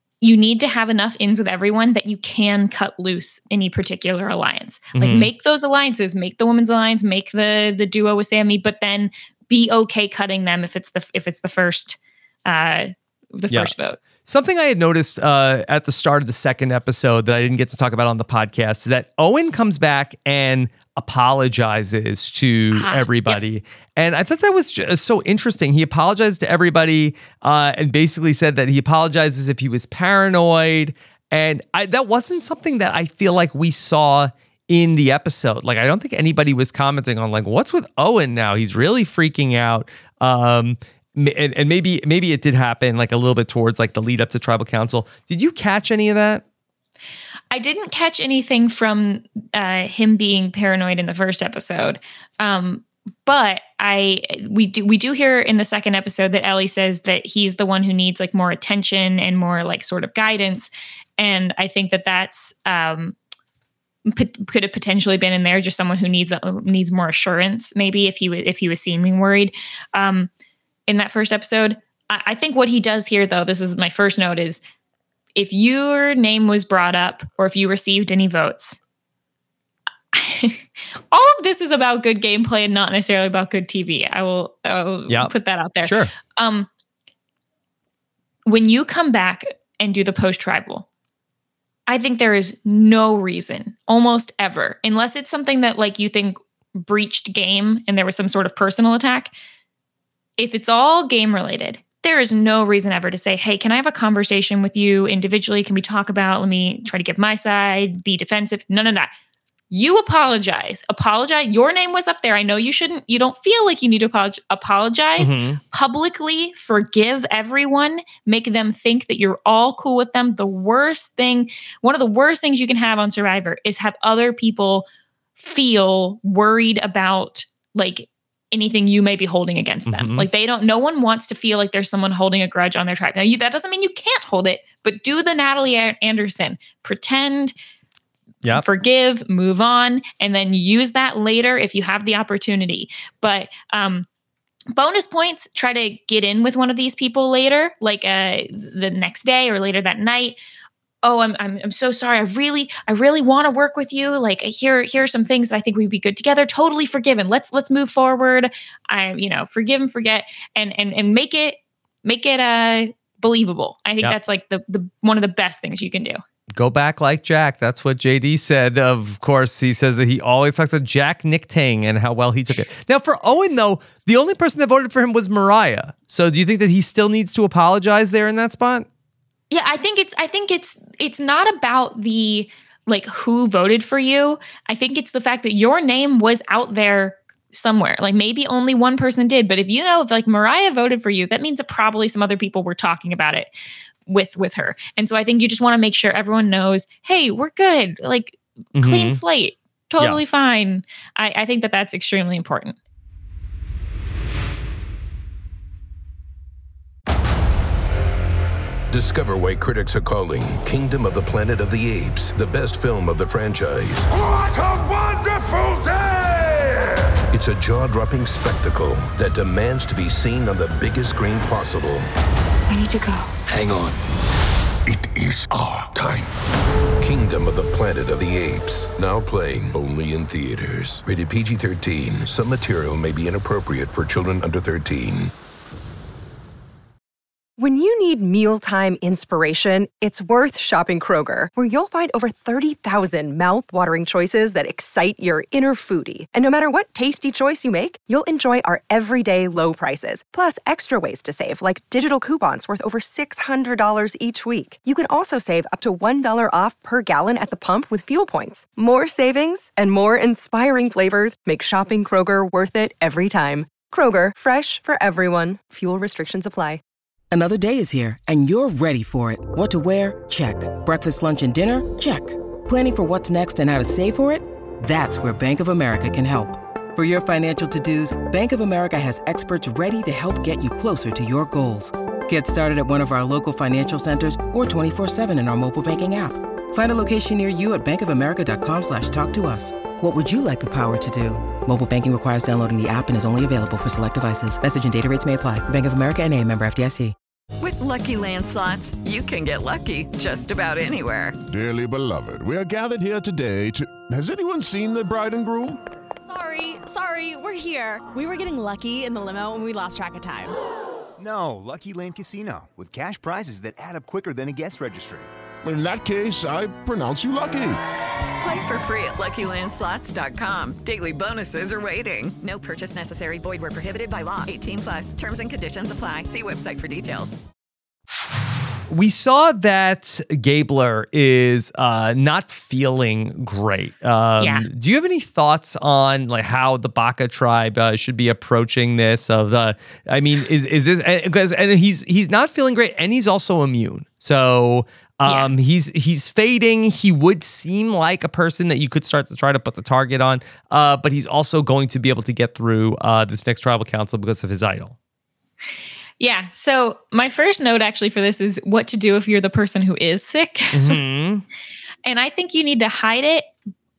you need to have enough ins with everyone that you can cut loose any particular alliance. Mm-hmm. Like make those alliances, make the women's alliance, make the the duo with Sami, but then be okay cutting them if it's the if it's the first uh the yeah. first vote. Something I had noticed uh, at the start of the second episode that I didn't get to talk about on the podcast is that Owen comes back and apologizes to uh-huh. everybody. Yep. And I thought that was so interesting. He apologized to everybody uh, and basically said that he apologizes if he was paranoid. And I, that wasn't something that I feel like we saw in the episode. Like, I don't think anybody was commenting on, like, what's with Owen now? He's really freaking out. Um, and, and maybe maybe it did happen like a little bit towards like the lead up to tribal council. Did you catch any of that? I didn't catch anything from uh, him being paranoid in the first episode. Um, but I we do we do hear in the second episode that Elie says that he's the one who needs like more attention and more like sort of guidance, and I think that that's um, could have potentially been in there just someone who needs uh, needs more assurance maybe if he was if he was seeming worried um, in that first episode. I, I think what he does here though, this is my first note is if your name was brought up or if you received any votes, all of this is about good gameplay and not necessarily about good TV. I will, I will yep. put that out there. Sure. Um, when you come back and do the post tribal, I think there is no reason, almost ever, unless it's something that like you think breached game and there was some sort of personal attack. If it's all game related, there is no reason ever to say, hey, can I have a conversation with you individually? Can we talk about, let me try to give my side, be defensive? None of that. You apologize. Apologize. Your name was up there. I know you shouldn't, you don't feel like you need to apologize. Mm-hmm. Publicly forgive everyone, make them think that you're all cool with them. The worst thing, one of the worst things you can have on Survivor is have other people feel worried about like anything you may be holding against them. Mm-hmm. Like they don't, no one wants to feel like there's someone holding a grudge on their tribe. Now, you, that doesn't mean you can't hold it, but do the Natalie Anderson, pretend, yep. forgive, move on, and then use that later if you have the opportunity. But, um, bonus points try to get in with one of these people later like uh the next day or later that night oh I'm, I'm i'm so sorry i really i really want to work with you like here here are some things that i think we'd be good together totally forgiven let's let's move forward I'm you know forgive and forget and and and make it make it uh believable i think yep. that's like the the one of the best things you can do go back like Jack. That's what JD said. Of course, he says that he always talks about Jack Nick Tang and how well he took it. Now, for Owen, though, the only person that voted for him was Mariah. So do you think that he still needs to apologize there in that spot? Yeah, I think it's I think it's it's not about the like who voted for you. I think it's the fact that your name was out there somewhere. Like maybe only one person did, but if you know if like Mariah voted for you, that means that probably some other people were talking about it with with her. And so I think you just want to make sure everyone knows, hey, we're good. Like mm-hmm. clean slate, totally yeah. fine. I, I think that that's extremely important. Discover why critics are calling Kingdom of the Planet of the Apes the best film of the franchise. What a wonderful day! It's a jaw dropping spectacle that demands to be seen on the biggest screen possible. I need to go. Hang on. It is our time. Kingdom of the Planet of the Apes. Now playing only in theaters. Rated PG 13. Some material may be inappropriate for children under 13. When you need mealtime inspiration, it's worth shopping Kroger, where you'll find over 30,000 mouthwatering choices that excite your inner foodie. And no matter what tasty choice you make, you'll enjoy our everyday low prices, plus extra ways to save, like digital coupons worth over $600 each week. You can also save up to $1 off per gallon at the pump with fuel points. More savings and more inspiring flavors make shopping Kroger worth it every time. Kroger, fresh for everyone. Fuel restrictions apply. Another day is here, and you're ready for it. What to wear? Check. Breakfast, lunch, and dinner? Check. Planning for what's next and how to save for it? That's where Bank of America can help. For your financial to-dos, Bank of America has experts ready to help get you closer to your goals. Get started at one of our local financial centers or 24-7 in our mobile banking app. Find a location near you at bankofamerica.com slash talk to us. What would you like the power to do? Mobile banking requires downloading the app and is only available for select devices. Message and data rates may apply. Bank of America and a member FDIC. With Lucky Land slots, you can get lucky just about anywhere. Dearly beloved, we are gathered here today to... Has anyone seen the bride and groom? Sorry, sorry, we're here. We were getting lucky in the limo and we lost track of time. No, Lucky Land Casino, with cash prizes that add up quicker than a guest registry. In that case, I pronounce you lucky. Play for free at LuckyLandSlots.com. Daily bonuses are waiting. No purchase necessary. Void where prohibited by law. 18 plus. Terms and conditions apply. See website for details. We saw that Gabler is uh, not feeling great. Um, yeah. Do you have any thoughts on like how the Baka tribe uh, should be approaching this? Of the, I mean, is is this because and he's he's not feeling great, and he's also immune. So um, yeah. he's he's fading. He would seem like a person that you could start to try to put the target on, uh, but he's also going to be able to get through uh, this next tribal council because of his idol. Yeah. So my first note actually for this is what to do if you're the person who is sick. Mm-hmm. and I think you need to hide it.